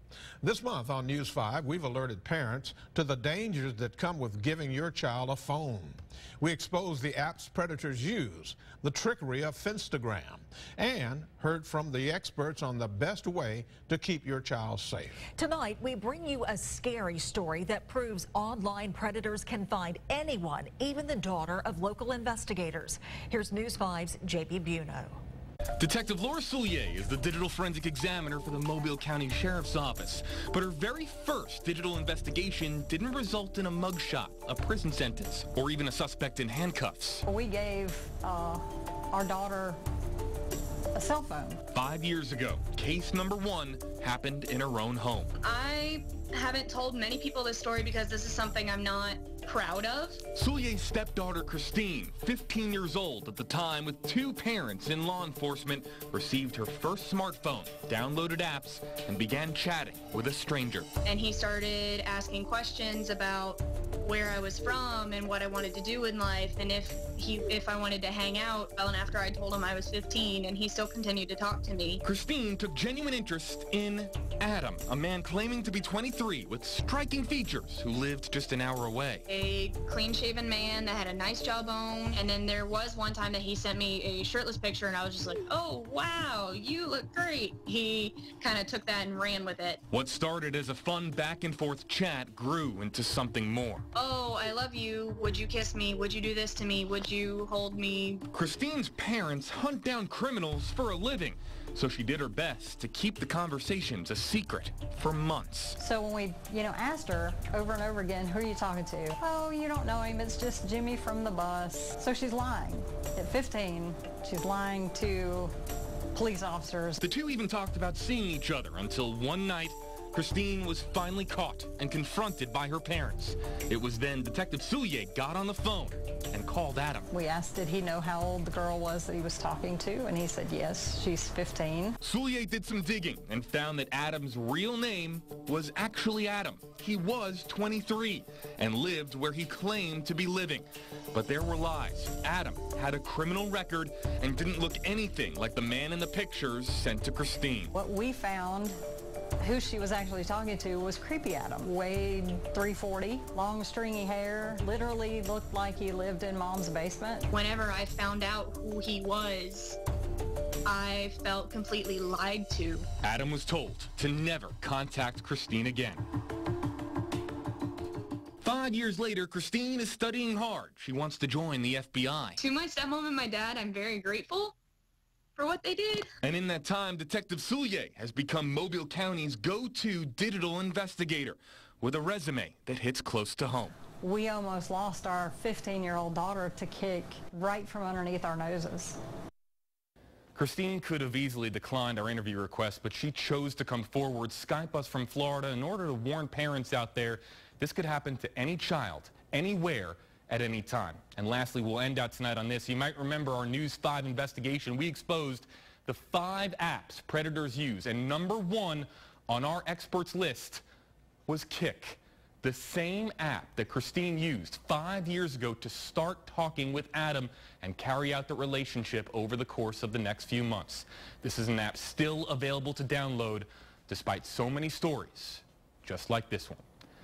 This month on News 5, we've alerted parents to the dangers that come with giving your child a phone. We expose the apps predators use, the trickery of Finstagram, and heard from the experts on the best way to keep your child safe. Tonight, we bring you a scary story that proves online predators can find anyone, even the daughter of local investigators. Here's News 5's JB Biunno. Detective Laura Soulier is the digital forensic examiner for the Mobile County Sheriff's Office. But her very first digital investigation didn't result in a mugshot, a prison sentence, or even a suspect in handcuffs. We gave uh, our daughter a cell phone. Five years ago, case number one happened in her own home. I haven't told many people this story because this is something I'm not proud of. Soulier's stepdaughter, Christine, 15 years old at the time with two parents in law enforcement, received her first smartphone, downloaded apps, and began chatting with a stranger. And he started asking questions about where I was from and what I wanted to do in life and if he if I wanted to hang out. Well, and after I told him I was 15 and he still continued to talk to me. Christine took genuine interest in Adam, a man claiming to be 23 with striking features who lived just an hour away. A clean-shaven man that had a nice jawbone and then there was one time that he sent me a shirtless picture and I was just like, "Oh, wow, you look great." He kind of took that and ran with it. What started as a fun back and forth chat grew into something more oh, I love you. Would you kiss me? Would you do this to me? Would you hold me? Christine's parents hunt down criminals for a living, so she did her best to keep the conversations a secret for months. So when we, you know, asked her over and over again, who are you talking to? Oh, you don't know him. It's just Jimmy from the bus. So she's lying. At 15, she's lying to police officers. The two even talked about seeing each other until one night Christine was finally caught and confronted by her parents. It was then Detective Soulier got on the phone and called Adam. We asked did he know how old the girl was that he was talking to, and he said yes, she's 15. Soulier did some digging and found that Adam's real name was actually Adam. He was 23 and lived where he claimed to be living. But there were lies. Adam had a criminal record and didn't look anything like the man in the pictures sent to Christine. What we found who she was actually talking to was Creepy Adam. Weighed 340, long stringy hair, literally looked like he lived in mom's basement. Whenever I found out who he was, I felt completely lied to. Adam was told to never contact Christine again. Five years later, Christine is studying hard. She wants to join the FBI. To my stepmom and my dad, I'm very grateful for what they did. And in that time, Detective Soulier has become Mobile County's go-to digital investigator with a resume that hits close to home. We almost lost our 15-year-old daughter to Kik right from underneath our noses. Christine could have easily declined our interview request, but she chose to come forward, Skype us from Florida in order to warn parents out there this could happen to any child, anywhere, at any time. And lastly, we'll end out tonight on this. You might remember our News 5 investigation. We exposed the five apps predators use. And number one on our experts list was Kik, the same app that Christine used five years ago to start talking with Adam and carry out the relationship over the course of the next few months. This is an app still available to download despite so many stories, just like this one.